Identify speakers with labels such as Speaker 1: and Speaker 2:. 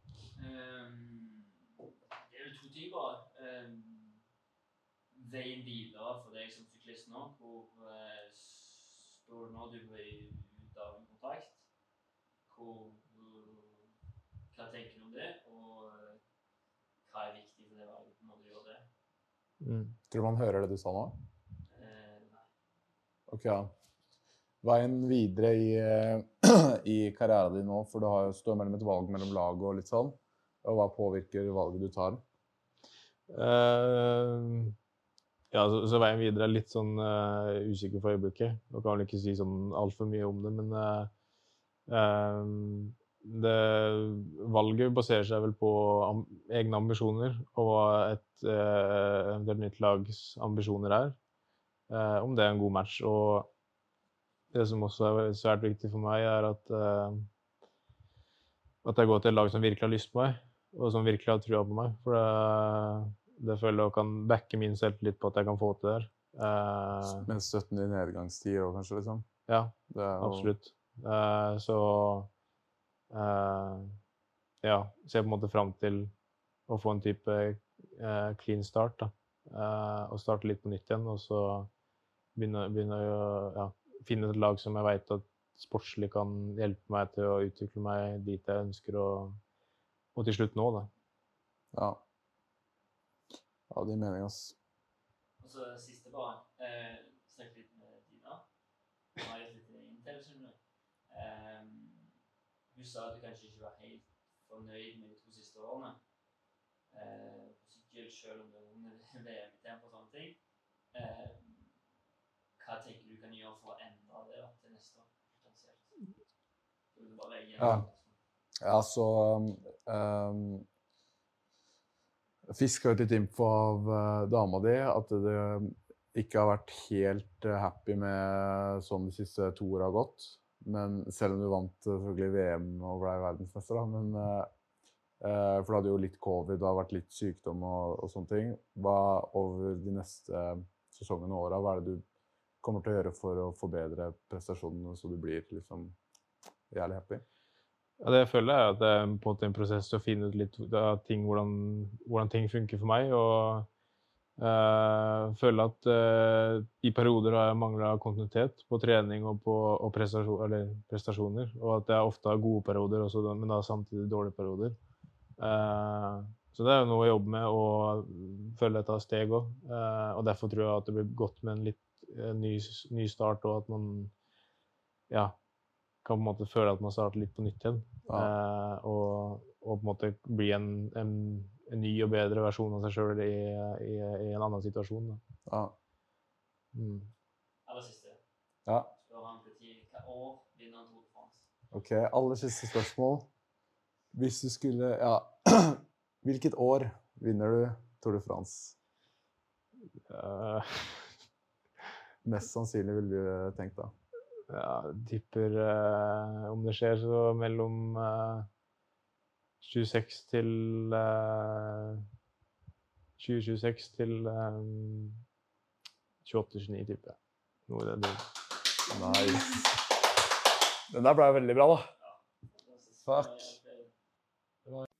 Speaker 1: Ehm, det er vel to ting, bare. Veien videre for deg som syklist nå. Hvor eh, står du nå? Du er ute av en kontakt. Hvor, uh, hva tenker du om det? Og uh, hva er viktig for det valget når du gjør det?
Speaker 2: Mm.
Speaker 3: Tror du man hører det du sa nå?
Speaker 1: Eh, nei.
Speaker 3: Ok, ja. Veien videre i, eh, i karrieren din nå, for du har jo står mellom et valg mellom lag og litt sånn. Og hva påvirker valget du tar?
Speaker 2: Uh, ja, så, så veien videre er litt sånn uh, usikker for øyeblikket. Nå kan vel ikke si sånn altfor mye om det, men uh, det, valget baserer seg vel på am egne ambisjoner og hva et eventuelt nytt lags ambisjoner er. Om det er en god match. Og det som også er svært viktig for meg, er at eh, at jeg går til et lag som virkelig har lyst på meg, og som virkelig har trua på meg. For det, det føler jeg kan backe min selvtillit på at jeg kan få til det her. Eh,
Speaker 3: Med støtten i nedgangstid òg, kanskje, liksom?
Speaker 2: ja, absolutt. Eh, så ja, ser på en måte fram til å få en type clean start. da. Og starte litt på nytt igjen, og så begynne, begynne å ja, finne et lag som jeg veit at sportslig kan hjelpe meg til å utvikle meg dit jeg ønsker å og til slutt nå, da.
Speaker 3: Ja. Ja, det er mening, ass.
Speaker 1: Og så siste, bare. Eh, Snakket litt med Dina. Hun har gitt litt inntil, skjønner du. Ehm, hun sa at du kanskje ikke var helt fornøyd med de to siste årene eh, på sykkel, selv om det er under VM-tempo og sånne ting. Eh, hva tenker du kan gjøre for å endre det da, til neste år? potensielt?
Speaker 3: Ja. Altså så um, Fiska ut litt info av uh, dama di at det ikke har vært helt uh, happy med sånn de siste to åra har gått. Men selv om du vant uh, selvfølgelig VM og ble verdensmester, da. Men, uh, for du hadde jo litt covid, det har vært litt sykdom og, og sånne ting. Hva over de neste sesongene og åra, hva er det du kommer til å gjøre for å forbedre prestasjonene så du blir liksom jævlig happy?
Speaker 2: Ja, det jeg føler er at det er på en måte en prosess til å finne ut litt av ting, hvordan, hvordan ting funker for meg. Og eh, føler at eh, i perioder har jeg mangla kontinuitet på trening og på og prestasjon, prestasjoner. Og at jeg ofte har gode perioder, også, men da samtidig dårlige perioder. Uh, så det er jo noe å jobbe med, og føler jeg tar steg òg. og derfor tror jeg at det blir godt med en litt ny, ny start, og at man ja, kan på en måte føle at man starter litt på nytt igjen. Eh, og, og på en måte bli en, en, en ny og bedre versjon av seg sjøl i, i, i en annen situasjon. Da.
Speaker 3: Ja.
Speaker 2: Mm.
Speaker 1: Aller siste.
Speaker 3: ja.
Speaker 1: Spør han politiet hva år vinner Tour de France?
Speaker 3: Ok, aller siste spørsmål. Hvis du skulle Ja. Hvilket år vinner du Tour de France?
Speaker 2: Eh,
Speaker 3: Mest sannsynlig ville du tenkt da.
Speaker 2: ja, tipper eh, om det skjer, så mellom eh, 26 til eh, 2026 til eh, 28-29, tipper jeg. Noe i den duren.
Speaker 3: Nice. Den der ble veldig bra, da. Fuck.